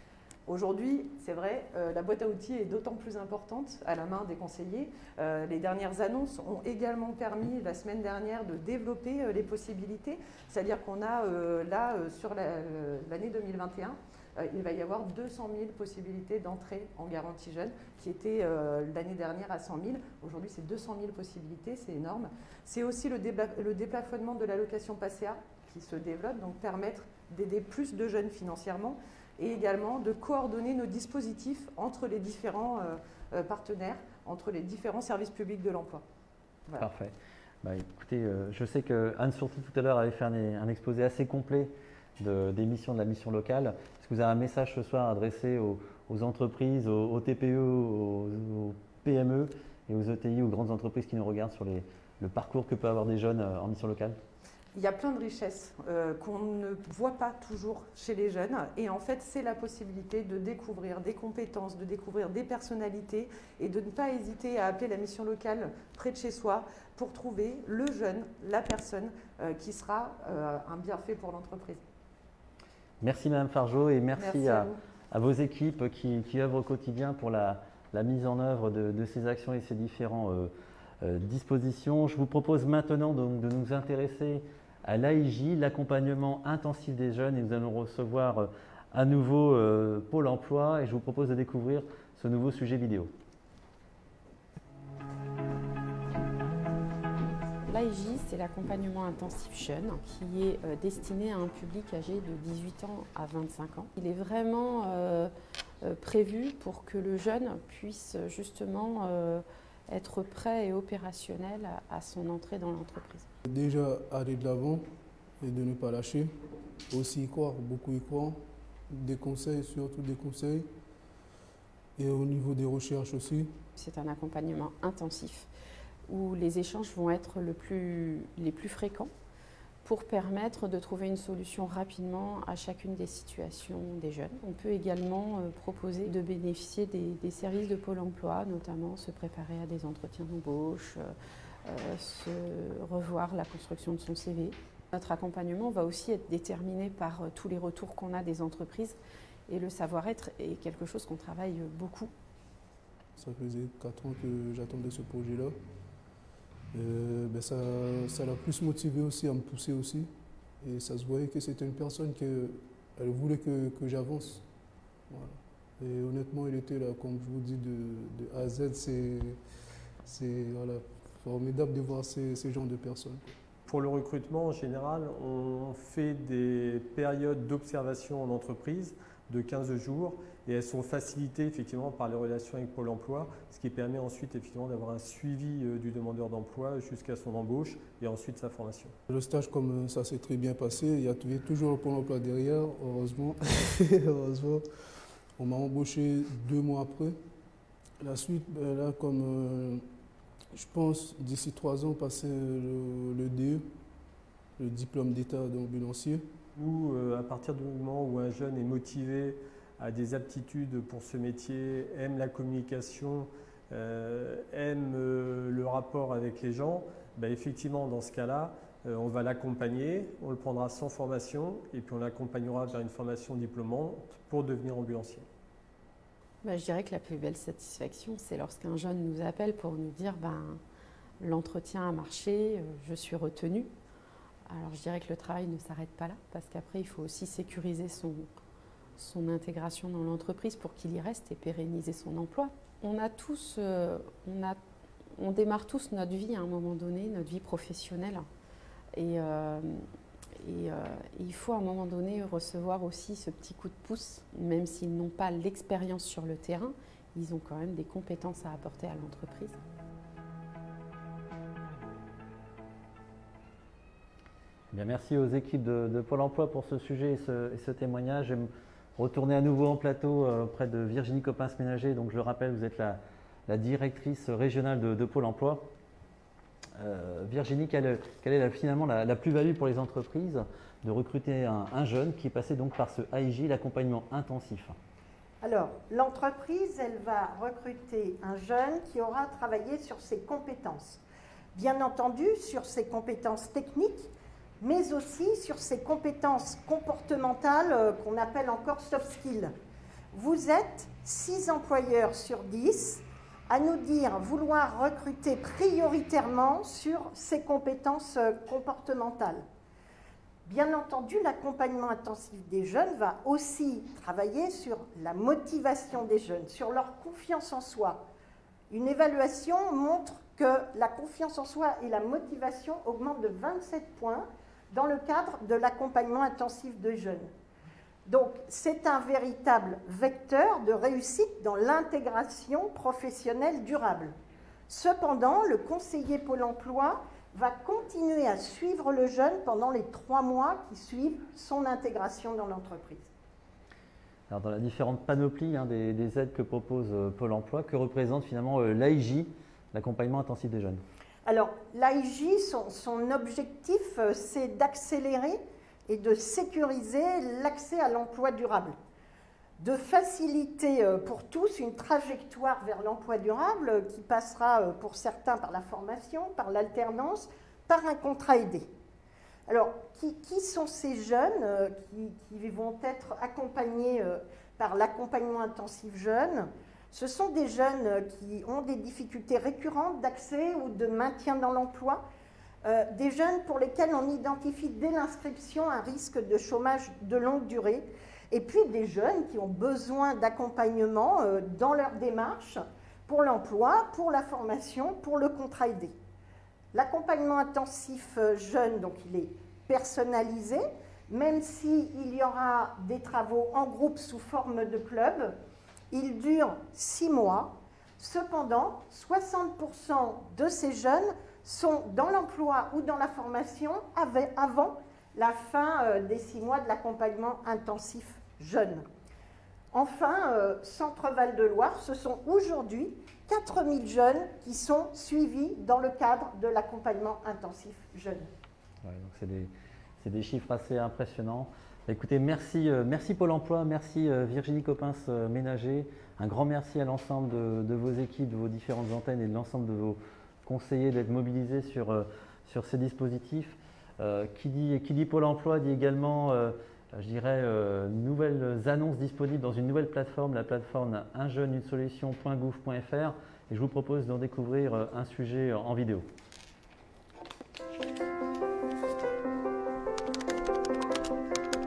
Aujourd'hui, c'est vrai, euh, la boîte à outils est d'autant plus importante à la main des conseillers. Euh, les dernières annonces ont également permis, la semaine dernière, de développer euh, les possibilités. C'est-à-dire qu'on a là, sur l'année 2021, il va y avoir 200 000 possibilités d'entrée en garantie jeune, qui était l'année dernière à 100 000. Aujourd'hui, c'est 200 000 possibilités, c'est énorme. C'est aussi le, le déplafonnement de l'allocation PASSEA qui se développe, donc permettre d'aider plus de jeunes financièrement et également de coordonner nos dispositifs entre les différents euh, euh, partenaires, entre les différents services publics de l'emploi. Parfait. Bah, écoutez, euh, je sais que Anne Surti tout à l'heure avait fait un, exposé assez complet de, des missions de la mission locale. Est-ce que vous avez un message ce soir adressé aux, entreprises, aux, TPE, aux, PME et aux ETI, aux grandes entreprises qui nous regardent sur le parcours que peut avoir des jeunes en mission locale? Il y a plein de richesses euh, qu'on ne voit pas toujours chez les jeunes. Et en fait, c'est la possibilité de découvrir des compétences, de découvrir des personnalités et de ne pas hésiter à appeler la mission locale près de chez soi pour trouver le jeune, la personne euh, qui sera euh, un bienfait pour l'entreprise. Merci Madame Fargeau et merci, à, vos équipes qui, œuvrent au quotidien pour la, mise en œuvre de, ces actions et ces différents dispositions. Je vous propose maintenant donc de nous intéresser à l'AIJ, l'accompagnement intensif des jeunes. Et nous allons recevoir euh, à nouveau euh, Pôle emploi et je vous propose de découvrir ce nouveau sujet vidéo. L'AIJ, c'est l'accompagnement intensif jeune qui est euh, destiné à un public âgé de 18 ans à 25 ans. Il est vraiment prévu pour que le jeune puisse justement être prêt et opérationnel à son entrée dans l'entreprise. Déjà aller de l'avant et de ne pas lâcher. Aussi y croire, beaucoup y croire. Des conseils, surtout des conseils. Et au niveau des recherches aussi. C'est un accompagnement intensif où les échanges vont être les plus fréquents pour permettre de trouver une solution rapidement à chacune des situations des jeunes. On peut également euh, proposer de bénéficier des, services de Pôle emploi, notamment se préparer à des entretiens d'embauche, euh, se revoir la construction de son CV. Notre accompagnement va aussi être déterminé par euh, tous les retours qu'on a des entreprises et le savoir-être est quelque chose qu'on travaille beaucoup. Ça faisait 4 ans que j'attendais ce projet-là. Euh, ben ça l'a plus motivé aussi à me pousser aussi. Et ça se voyait que c'était une personne qui elle voulait que, que j'avance. Et honnêtement, il était là, comme je vous dis, de, de A à Z. C'est voilà, formidable de voir ces, ces genres de personnes. Pour le recrutement, en général, on fait des périodes d'observation en entreprise de 15 jours et elles sont facilitées effectivement par les relations avec Pôle emploi, ce qui permet ensuite effectivement d'avoir un suivi euh, du demandeur d'emploi jusqu'à son embauche et ensuite sa formation. Le stage, comme ça s'est très bien passé, il y a toujours le Pôle emploi derrière, heureusement. heureusement. On m'a embauché deux mois après. La suite, ben là, comme euh, je pense d'ici trois ans passer le, DE, le diplôme d'état d'ambulancier. Nous, euh, à partir du moment où un jeune est motivé, a des aptitudes pour ce métier, aime la communication, euh, aime euh, le rapport avec les gens, ben effectivement, dans ce cas-là, on va l'accompagner, on le prendra sans formation et puis on l'accompagnera vers une formation diplômante pour devenir ambulancier. Bah, je dirais que la plus belle satisfaction, c'est lorsqu'un jeune nous appelle pour nous dire ben, l'entretien a marché, euh, je suis retenu. alors je dirais que le travail ne s'arrête pas là, parce qu'après, il faut aussi sécuriser son, son intégration dans l'entreprise pour qu'il y reste et pérenniser son emploi. On a tous, euh, on, a, on démarre tous notre vie à un moment donné, notre vie professionnelle. Et, euh, et, il faut à un moment donné recevoir aussi ce petit coup de pouce, même s'ils n'ont pas l'expérience sur le terrain, ils ont quand même des compétences à apporter à l'entreprise. Eh merci aux équipes de, Pôle emploi pour ce sujet et ce, témoignage. Je vais me retourner à nouveau en plateau euh, auprès de Virginie Coppens-Ménager. Donc, je le rappelle, vous êtes la, directrice régionale de, Pôle emploi. Euh, Virginie, quelle, est finalement la, plus-value pour les entreprises de recruter un, jeune qui est passé donc par ce AIJ, l'accompagnement intensif? Alors, l'entreprise, elle va recruter un jeune qui aura travaillé sur ses compétences. Bien entendu, sur ses compétences techniques, mais aussi sur ses compétences comportementales euh, qu'on appelle encore soft skills. Vous êtes 6 employeurs sur 10 à nous dire vouloir recruter prioritairement sur ces compétences euh, comportementales. Bien entendu, l'accompagnement intensif des jeunes va aussi travailler sur la motivation des jeunes, sur leur confiance en soi. Une évaluation montre que la confiance en soi et la motivation augmentent de 27 points dans le cadre de l'accompagnement intensif de jeunes. Donc, c'est un véritable vecteur de réussite dans l'intégration professionnelle durable. Cependant, le conseiller Pôle emploi va continuer à suivre le jeune pendant les trois mois qui suivent son intégration dans l'entreprise. Alors, dans la différente panoplie hein, des, aides que propose euh, Pôle emploi, que représente finalement euh, l'AIJ, l'accompagnement intensif des jeunes? Alors, l'AIJ, son, son, objectif, euh, c'est d'accélérer et de sécuriser l'accès à l'emploi durable de faciliter euh, pour tous une trajectoire vers l'emploi durable euh, qui passera euh, pour certains par la formation, par l'alternance, par un contrat aidé. Alors, qui, sont ces jeunes qui, vont être accompagnés par l'accompagnement intensif jeune? Ce sont des jeunes qui ont des difficultés récurrentes d'accès ou de maintien dans l'emploi, des jeunes pour lesquels on identifie dès l'inscription un risque de chômage de longue durée et puis des jeunes qui ont besoin d'accompagnement euh, dans leur démarche pour l'emploi, pour la formation, pour le contrat aidé. L'accompagnement intensif euh, jeune, donc il est personnalisé, même s'il y aura des travaux en groupe sous forme de club, il dure six mois. Cependant, 60% de ces jeunes sont dans l'emploi ou dans la formation avant la fin euh, des six mois de l'accompagnement intensif jeunes. Enfin, euh, Centre Val-de-Loire, ce sont aujourd'hui 4000 jeunes qui sont suivis dans le cadre de l'accompagnement intensif jeunes. c'est des, chiffres assez impressionnants. Écoutez, merci, euh, merci Pôle emploi, merci Virginie Coppens-Ménager. Un grand merci à l'ensemble de, vos équipes, de vos différentes antennes et de l'ensemble de vos conseillers d'être mobilisés sur, sur ces dispositifs. qui, dit, qui dit Pôle emploi dit également je dirais, euh, nouvelles annonces disponibles dans une nouvelle plateforme, la plateforme un jeune, une solution.gouv.fr. Et je vous propose d'en découvrir euh, un sujet en vidéo.